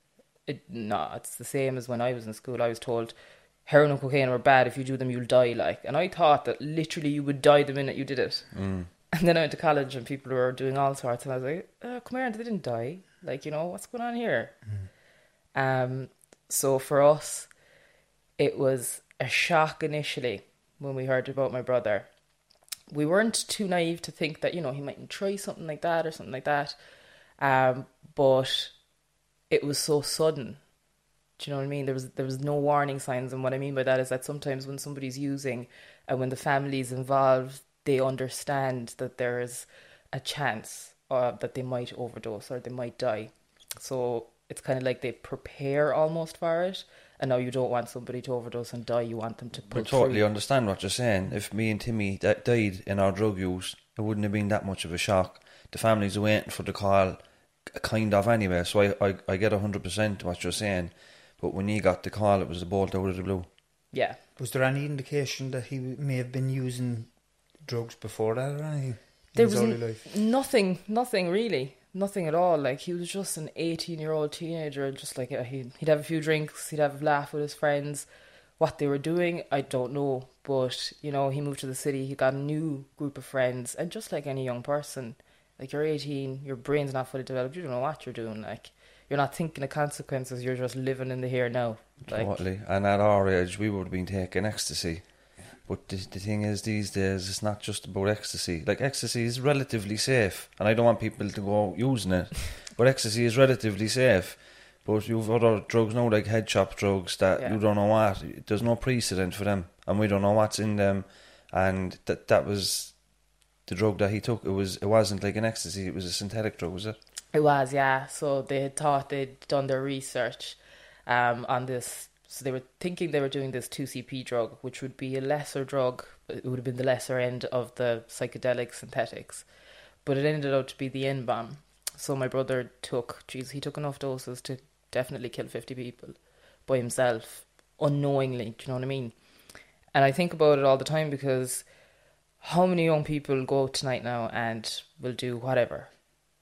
it, no, it's the same as when I was in school. I was told heroin and cocaine are bad. If you do them, you'll die. Like, and I thought that literally you would die the minute you did it. And then I went to college and people were doing all sorts, and I was like, oh, "Come here, they didn't die. Like, you know, what's going on here?" Um, so for us, it was a shock initially when we heard about my brother. We weren't too naive to think that you know he mightn't try something like that or something like that, um, but it was so sudden. Do you know what I mean? There was there was no warning signs, and what I mean by that is that sometimes when somebody's using and when the family's involved, they understand that there is a chance uh, that they might overdose or they might die. So it's kind of like they prepare almost for it, and now you don't want somebody to overdose and die. You want them to I totally through. understand what you're saying. If me and Timmy d- died in our drug use, it wouldn't have been that much of a shock. The families are waiting for the call, kind of anyway. So I, I, I get hundred percent what you're saying. But when he got the call, it was a bolt out of the blue. Yeah, Was there any indication that he may have been using drugs before that or anything? there was early n- life? nothing, nothing really, nothing at all. Like he was just an eighteen-year-old teenager. Just like uh, he'd, he'd have a few drinks, he'd have a laugh with his friends. What they were doing, I don't know. But you know, he moved to the city. He got a new group of friends, and just like any young person, like you're eighteen, your brain's not fully developed. You don't know what you're doing. Like you're not thinking of consequences. You're just living in the here and now. Like Totally. And at our age, we would have been taking ecstasy. But the, the thing is, these days, it's not just about ecstasy. Like, ecstasy is relatively safe. And I don't want people to go out using it. but ecstasy is relatively safe. But you've other drugs now, like head shop drugs, that Yeah. you don't know what. There's no precedent for them. And we don't know what's in them. And that that was the drug that he took. It was it wasn't like an ecstasy. It was a synthetic drug, was it? It was, yeah. So they had thought they'd done their research um, on this. So they were thinking they were doing this 2C-B drug, which would be a lesser drug. It would have been the lesser end of the psychedelic synthetics. But it ended up to be the N bomb. So my brother took, geez, he took enough doses to definitely kill 50 people by himself, unknowingly. Do you know what I mean? And I think about it all the time because how many young people go tonight now and will do whatever?